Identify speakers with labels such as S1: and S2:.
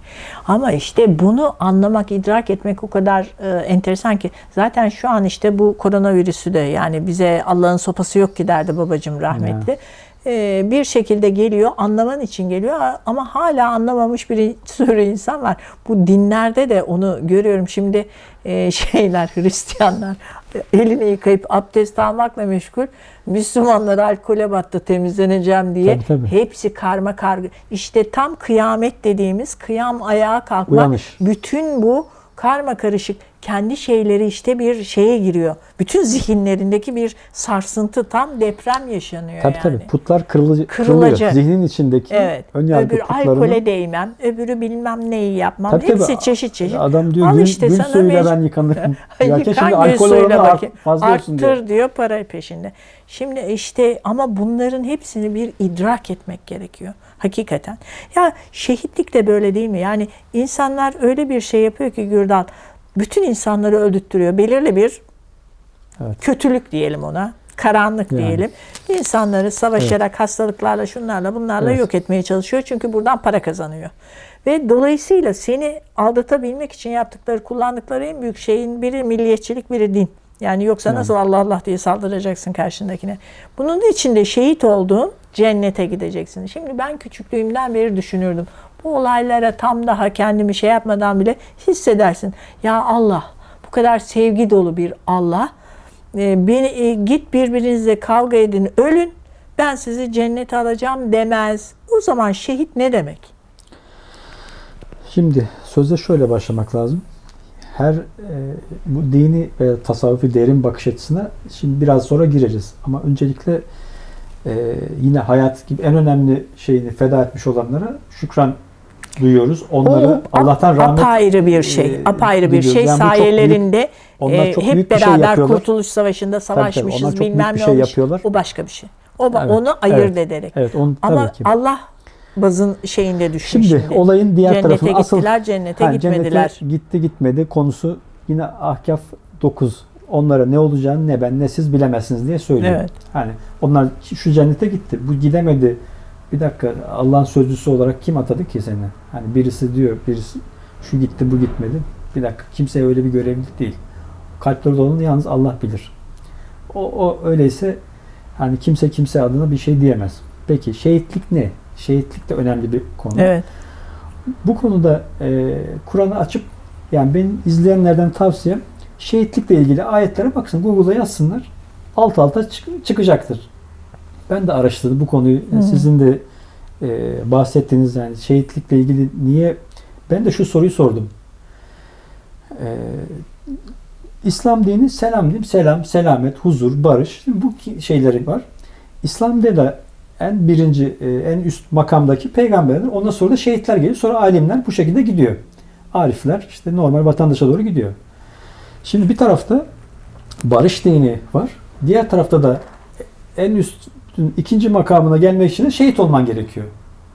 S1: Ama işte bunu anlamak, idrak etmek o kadar e, enteresan ki. Zaten şu an işte bu koronavirüsü de yani bize Allah'ın sopası yok ki derdi babacığım rahmetli. E, bir şekilde geliyor, anlaman için geliyor ama hala anlamamış bir sürü insan var. Bu dinlerde de onu görüyorum. Şimdi e, şeyler, Hristiyanlar elini yıkayıp abdest almakla meşgul. Müslümanlar alkole battı temizleneceğim diye.
S2: Tabii, tabii.
S1: Hepsi karma kargı. İşte tam kıyamet dediğimiz kıyam ayağa kalkmak.
S2: Uyanış.
S1: Bütün bu karma karışık kendi şeyleri işte bir şeye giriyor. Bütün zihinlerindeki bir sarsıntı tam deprem yaşanıyor
S2: Tabii
S1: yani.
S2: tabii. Putlar kırılı,
S1: Kırılacak.
S2: kırılıyor. Zihnin içindeki
S1: Evet.
S2: ön yargı
S1: Öbürü
S2: putlarını.
S1: alkole değmem, öbürü bilmem neyi yapmam.
S2: Tabii, tabii.
S1: Hepsi çeşit çeşit.
S2: Adam diyor
S1: Al
S2: gün,
S1: işte
S2: gün suyuyla ben yıkanırım. ya
S1: gün
S2: alkol oranı art- fazla olsun diyor.
S1: Arttır diyor para peşinde. Şimdi işte ama bunların hepsini bir idrak etmek gerekiyor. Hakikaten. Ya şehitlik de böyle değil mi? Yani insanlar öyle bir şey yapıyor ki Gürdal. Bütün insanları öldürttürüyor. Belirli bir
S2: Evet.
S1: kötülük diyelim ona. Karanlık
S2: Yani.
S1: diyelim. İnsanları savaşarak hastalıklarla şunlarla bunlarla
S2: Evet.
S1: yok etmeye çalışıyor. Çünkü buradan para kazanıyor. Ve dolayısıyla seni aldatabilmek için yaptıkları, kullandıkları en büyük şeyin biri milliyetçilik, biri din. Yani yoksa
S2: Yani.
S1: nasıl Allah Allah diye saldıracaksın karşındakine. Bunun için de şehit olduğun cennete gideceksin. Şimdi ben küçüklüğümden beri düşünürdüm. Bu olaylara tam daha kendimi şey yapmadan bile hissedersin. Ya Allah bu kadar sevgi dolu bir Allah e, beni e, git birbirinizle kavga edin ölün ben sizi cennete alacağım demez. O zaman şehit ne demek?
S2: Şimdi söze şöyle başlamak lazım. Her e, bu dini ve tasavvufi derin bakış açısına şimdi biraz sonra gireriz. Ama öncelikle e, yine hayat gibi en önemli şeyini feda etmiş olanlara şükran duyuyoruz. Onları
S1: O
S2: Allah'tan rahmet
S1: apayrı bir şey.
S2: e,
S1: apayrı bir şey
S2: Yani
S1: sayelerinde
S2: Onlar
S1: e, hep
S2: büyük şey
S1: beraber
S2: yapıyorlar.
S1: Kurtuluş Savaşı'nda savaşmışız
S2: çok büyük
S1: bilmem ne
S2: şey
S1: olmuş.
S2: yapıyorlar.
S1: O başka bir şey. O
S2: Evet,
S1: onu ayırt
S2: evet.
S1: ederek.
S2: Evet, onu
S1: Ama
S2: tabii ki.
S1: Allah bazın şeyinde düşmüş
S2: Şimdi,
S1: şimdi.
S2: olayın diğer
S1: cennete
S2: tarafı asıl
S1: gittiler, cennete
S2: Ha,
S1: gitmediler.
S2: Cennete gitti gitmedi konusu yine Ahkaf 9. Onlara ne olacağını ne ben ne siz bilemezsiniz diye söylüyor.
S1: Evet.
S2: Hani onlar şu cennete gitti. Bu gidemedi. Bir dakika Allah'ın sözcüsü olarak kim atadı ki seni? Hani birisi diyor birisi şu gitti bu gitmedi. Bir dakika kimseye öyle bir görevlilik değil. Kalpleri olanı yalnız Allah bilir. O, o öyleyse hani kimse kimse adına bir şey diyemez. Peki şehitlik ne? Şehitlik de önemli bir konu.
S1: Evet.
S2: Bu konuda e, Kur'an'ı açıp yani benim izleyenlerden tavsiyem şehitlikle ilgili ayetlere baksın. Google'a yazsınlar. Alt alta çık- çıkacaktır. Ben de araştırdım bu konuyu.
S1: Hı.
S2: Sizin de e, bahsettiğiniz yani şehitlikle ilgili niye ben de şu soruyu sordum. E, İslam dini selam diyeyim. Selam, selamet, huzur, barış. Bu şeyleri var. İslam'da da en birinci, e, en üst makamdaki peygamberler. Ondan sonra da şehitler geliyor. Sonra alimler bu şekilde gidiyor. Arifler işte normal vatandaşa doğru gidiyor. Şimdi bir tarafta barış dini var. Diğer tarafta da en üstün ikinci makamına gelmek için de şehit olman gerekiyor.